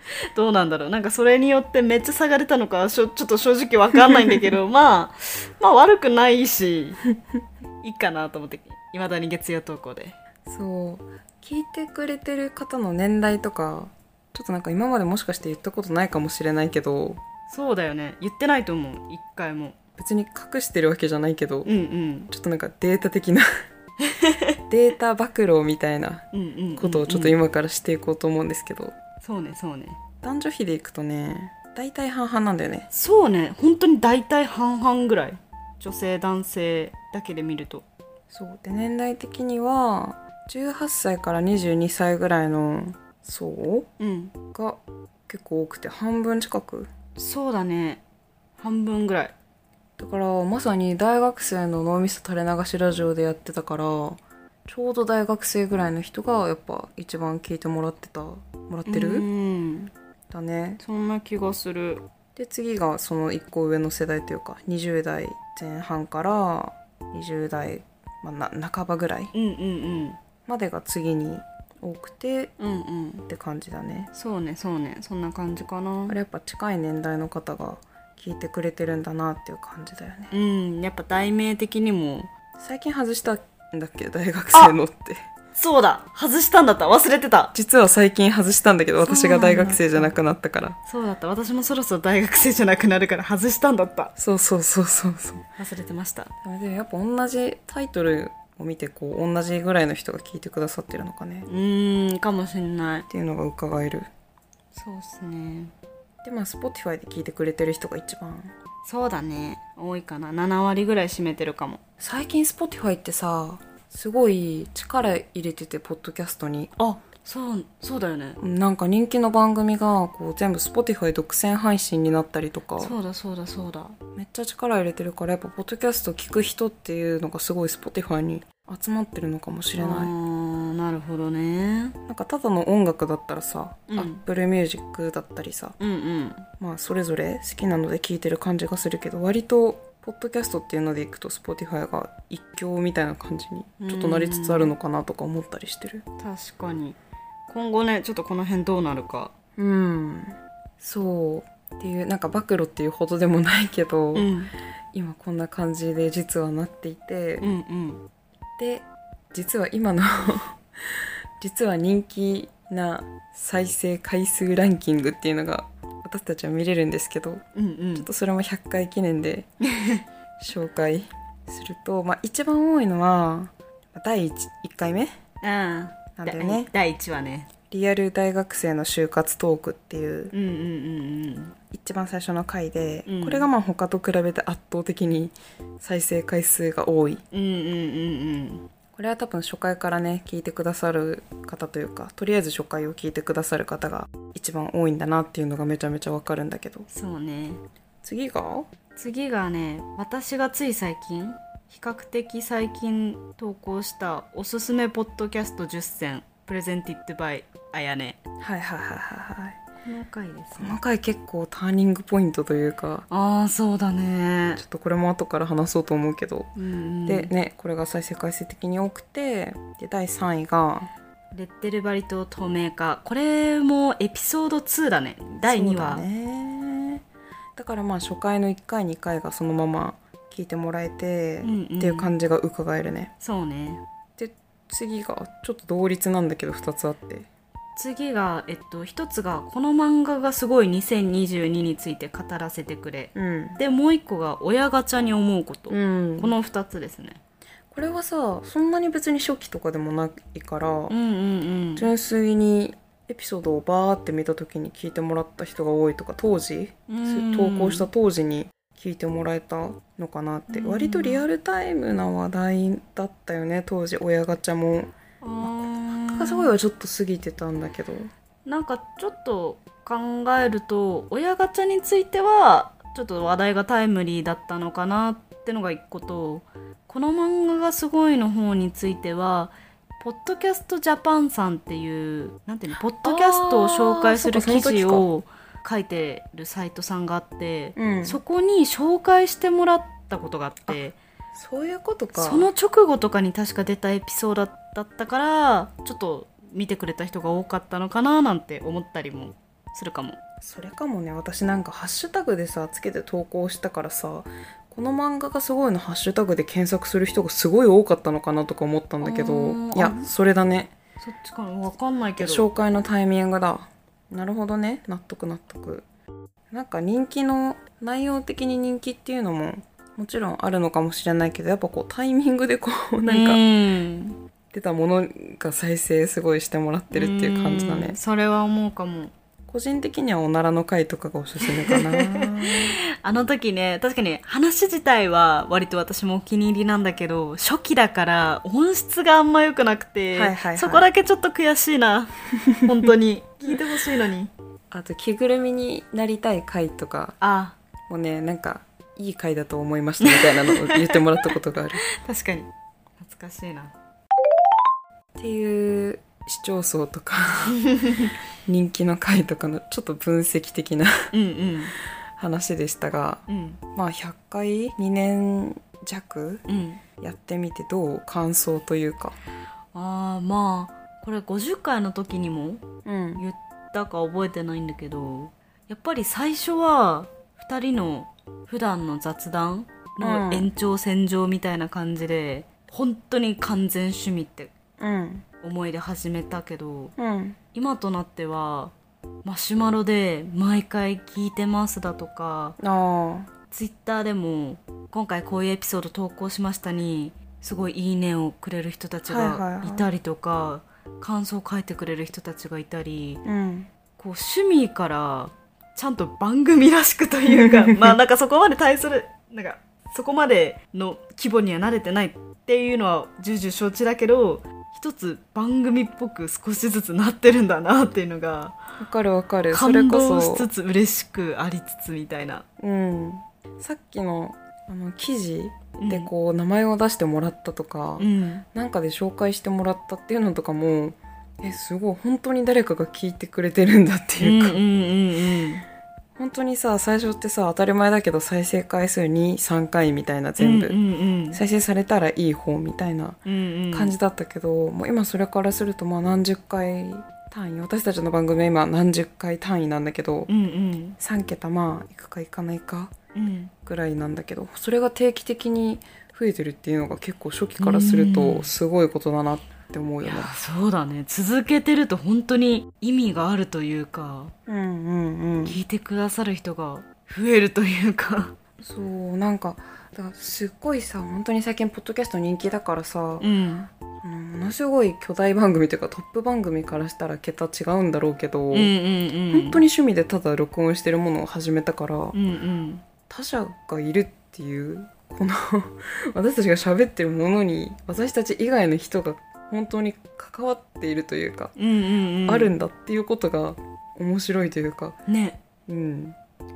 どうなんだろうなんかそれによってめっちゃ差が出たのかしょちょっと正直わかんないんだけど まあまあ悪くない しいいかなと思っていまだに月曜投稿で そう聞いてくれてる方の年代とかちょっとなんか今までもしかして言ったことないかもしれないけどそうだよね言ってないと思う一回も別に隠してるわけじゃないけど、うんうんちょっとなんかデータ 的なデータ暴露みたいなうんうんうんうんことをちょっと今からしていこうと思うんですけど、そうねそうね男女比でいくとね大体半々なんだよねそうね本当に大体半々ぐらい女性男性だけで見るとそうで年代的には18歳から22歳ぐらいの層うんが結構多くて半分近くそうだね半分ぐらいだからまさに大学生の脳みそ垂れ流しラジオでやってたからちょうど大学生ぐらいの人がやっぱ一番聞いてもらってたもらってる、うんだねそんな気がするで次がその1個上の世代というか20代前半から20代、まあ、な半ばぐらいうんうんまでが次に多くてうんうんうんって感じだねそうねそうねそんな感じかなあれやっぱ近い年代の方が聞いてくれてるんだなっていう感じだよねうんやっぱ題名的にも最近外したんだっけ大学生のってそうだ外したんだった忘れてた実は最近外したんだけどそうなんだ私が大学生じゃなくなったからそうだった私もそろそろ大学生じゃなくなるから外したんだったそうそうそうそうそう忘れてましたでもでもやっぱ同じタイトルを見てこう同じぐらいの人が聞いてくださってるのかねうーんかもしんないっていうのが伺えるそうっすねでまあ Spotify で聞いてくれてる人が一番そうだね多いかな7割ぐらい占めてるかも最近 Spotify ってさすごい力入れててポッドキャストにあそうそうだよねなんか人気の番組がこう全部 Spotify 独占配信になったりとかそうだそうだそうだめっちゃ力入れてるからやっぱポッドキャスト聞く人っていうのがすごい Spotify に集まってるのかもしれあなーなるほどねいなんかただの音楽だったらさ、うん Apple Music だったりさうんうんまあそれぞれ好きなので聞いてる感じがするけど割とポッドキャストっていうのでいくと Spotify が一強みたいな感じにちょっとなりつつあるのかなとか思ったりしてる確かに今後ねちょっとこの辺どうなるかうんそうっていうなんか暴露っていうほどでもないけど、ん今こんな感じで実はなっていて、うんうんで実は今の 実は人気な再生回数ランキングっていうのが私たちは見れるんですけどうんうちょっんとそれも100回記念 で紹介すると、まあ、一番多いのは第 1, 回目あなんだよね第1話ねリアル大学生の就活トークっていううんうんうんうん一番最初の回で、うんこれがまあ他と比べて圧倒的に再生回数が多いうんうんうんこれは多分初回からね聞いてくださる方というかとりあえず初回を聞いてくださる方が一番多いんだなっていうのがめちゃめちゃわかるんだけどそうね次が次がね私がつい最近比較的最近投稿したおすすめポッドキャスト10選プレゼンティッドバイあやねはいはいはいはいはい細かいですこの回結構ターニングポイントというかああそうだねちょっとこれも後から話そうと思うけど、うんうんでねこれが再生回数的に多くてで第3位がレッテルバリ島透明化これもエピソード2だね第2話そうだねだからまあ初回の1回2回がそのまま聞いてもらえて、うんうんっていう感じが伺えるねそうねで次がちょっと同率なんだけど2つあって次が、えっと、一つが、この漫画がすごい2022について語らせてくれ。うんで、もう一個が、親ガチャに思うこと。うんこの二つですね。これはさそんなに別に初期とかでもないから、うんうんうん。純粋にエピソードをバーって見た時に聞いてもらった人が多いとか当時、うん投稿した当時に聞いてもらえたのかなって、うん割とリアルタイムな話題だったよね当時親ガチャも。あーすごいはちょっと過ぎてたんだけど、なんかちょっと考えると親ガチャについてはちょっと話題がタイムリーだったのかなってのが一個とこの漫画がすごいの方についてはポッドキャストジャパンさんっていうなんていうのポッドキャストを紹介するあーそっ記かその時事かを書いてるサイトさんがあって、うんそこに紹介してもらったことがあって。そういうことかその直後とかに確か出たエピソードだったからちょっと見てくれた人が多かったのかななんて思ったりもするかもそれかもね私なんかハッシュタグでさつけて投稿したからさこの漫画がすごいのハッシュタグで検索する人がすごい多かったのかなとか思ったんだけあどーいやそれだねそっちかな分かんないけど紹介のタイミングだなるほどね納得納得なんか人気の内容的に人気っていうのももちろんあるのかもしれないけどやっぱこうタイミングでこうなんかん出たものが再生すごいしてもらってるっていう感じだうんねそれは思うかも個人的にはおならの回とかがおすすめかなあの時ね確かに話自体は割と私もお気に入りなんだけど初期だから音質があんま良くなくて、はいはいはいそこだけちょっと悔しい な本当に聞いてほしいのに あと着ぐるみになりたい回とかあもねなんかいい回だと思いましたみたいなのを言ってもらったことがある確かに懐かしいなっていう視聴層とか 人気の回とかのちょっと分析的な うんうん話でしたがうんまあ100回2年弱うんやってみてどう感想というか、ああまあこれ50回の時にも言ったか覚えてないんだけどやっぱり最初は2人の普段の雑談うのん延長線上みたいな感じで、本当に完全趣味ってうん思いで始めたけどうん今となってはマシュマロで「毎回聞いてます」だとかあツイッターでも「今回こういうエピソード投稿しました」にすごい「いいね」をくれる人たちはいはいがはいいたりとか、感想を書いてくれる人たちがいたりあうんこう趣味からちゃんと番組らしくという かまあなんかそこまで対するなんかそこまでの規模には慣れてないっていうのは重々承知だけど一つ番組っぽく少しずつなってるんだなっていうのがわかるわかるそれ感こ動そしつつ嬉しくありつつみたいな。うん、さっきのあの記事でうんこう名前を出してもらったとか、うんなんかで紹介してもらったっていうのとかもえすごい本当に誰かが聞いてくれてるんだっていうか、うんうんうんうん本当にさ最初ってさ当たり前だけど再生回数23回みたいな全部、うんうん再生されたらいい方みたいなうん感じだったけど、もう今それからするとまあ何十回単位私たちの番組は今何十回単位なんだけど、うんうん3桁まあいくかいかないかうんぐらいなんだけどそれが定期的に増えてるっていうのが結構初期からするうとんすごいことだなって思ういよやね。そうだね続けてると本当に意味があるというかうんうんうん、聞いてくださる人が増えるというかそうなんかだからすっごいさ本当に最近ポッドキャスト人気だからさ、うんあのものすごい巨大番組というかトップ番組からしたら桁違うんだろうけど、うんうんうん本当に趣味でただ録音してるものを始めたから、うんうん他者がいるっていうこの 私たちが喋ってるものに私たち以外の人が本当に関わっているというか、うんうんうんあるんだっていうことが面白いというか、ねうん、